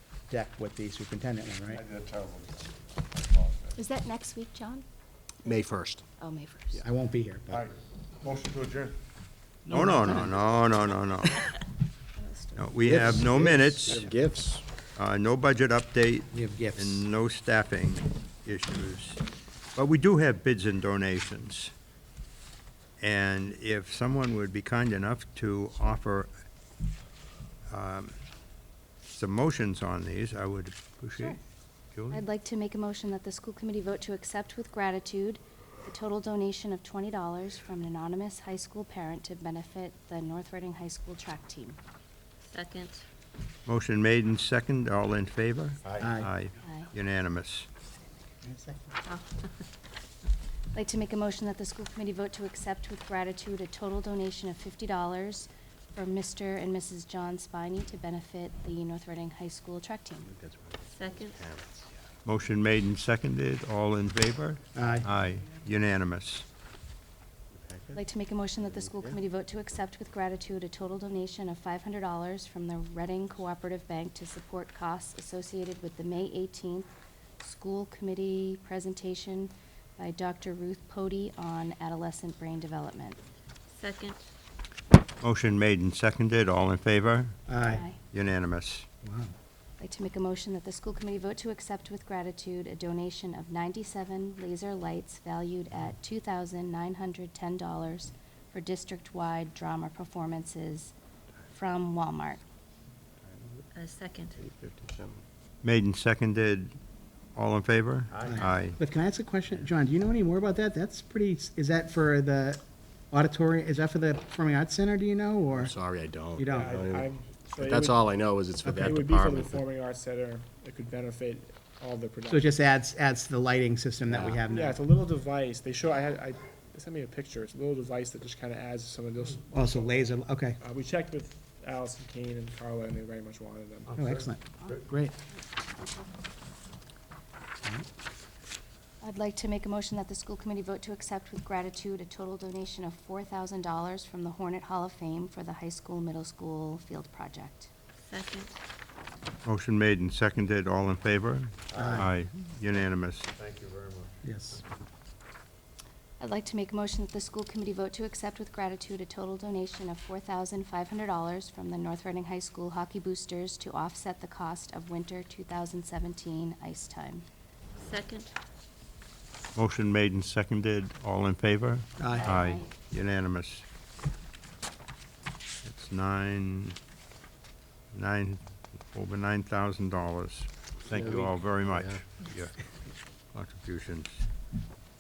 deck with the superintendent one, right? Is that next week, John? May 1st. Oh, May 1st. I won't be here, but All right, motion to adjourn. No, no, Oh, no, no, no, no, no. No, We have no minutes, Gifts. uh, no budget update, we have gifts. and no staffing issues. But we do have bids and donations. And if someone would be kind enough to offer um, some motions on these, I would appreciate. Julie? I'd like to make a motion that the school committee vote to accept with gratitude the total donation of $20 from an anonymous high school parent to benefit the North Reading High School track team. Second. Motion made and second, all in favor? Aye. Aye. Unanimous. Oh, I'd like to make a motion that the school committee vote to accept with gratitude a total donation of $50 from Mr. and Mrs. John Spiney to benefit the North Reading High School track team. Second. Motion made and seconded, all in favor? Aye. Aye, unanimous. I'd like to make a motion that the school committee vote to accept with gratitude a total donation of five hundred dollars from the Reading Cooperative Bank to support costs associated with the May eighteenth school committee presentation by Dr. Ruth Pody on adolescent brain development. Second. Motion made and seconded, all in favor? Aye. Unanimous. Wow. I'd like to make a motion that the school committee vote to accept with gratitude a donation of ninety-seven laser lights valued at two thousand nine hundred ten dollars for district-wide drama performances from Walmart. Uh, second. Made and seconded, all in favor? Aye. But can I ask a question? John, do you know any more about that? That's pretty, is that for the auditorium, is that for the Performing Arts Center, do you know, or? Sorry, I don't. You don't. I I- I'm- so But it That's would- all I know is it's for that It would be for the department. performing arts center. It could benefit all the So it production. just adds, adds to the lighting system that we Yeah. have Yeah, now? it's a little device. They show, I had, I, they sent me a picture. It's a little device that just kind of adds some of those. Also laser, okay. Uh, we checked with Allison Kane and Carla and they very much wanted them. Oh, excellent. Great. I'd like to make a motion that the school committee vote to accept with gratitude a total donation of four thousand dollars from the Hornet Hall of Fame for the high school, middle school field project. Second. Motion made and seconded, all in favor? Aye. Unanimous. Yes. I'd like to make a motion that the school committee vote to accept with gratitude a total donation of four thousand five hundred dollars from the North Reading High School hockey boosters to offset the cost of winter two thousand seventeen ice time. Second. Motion made and seconded, all in favor? Aye. Aye, unanimous. It's nine, nine, over nine thousand dollars. Thank you all very much for your contributions.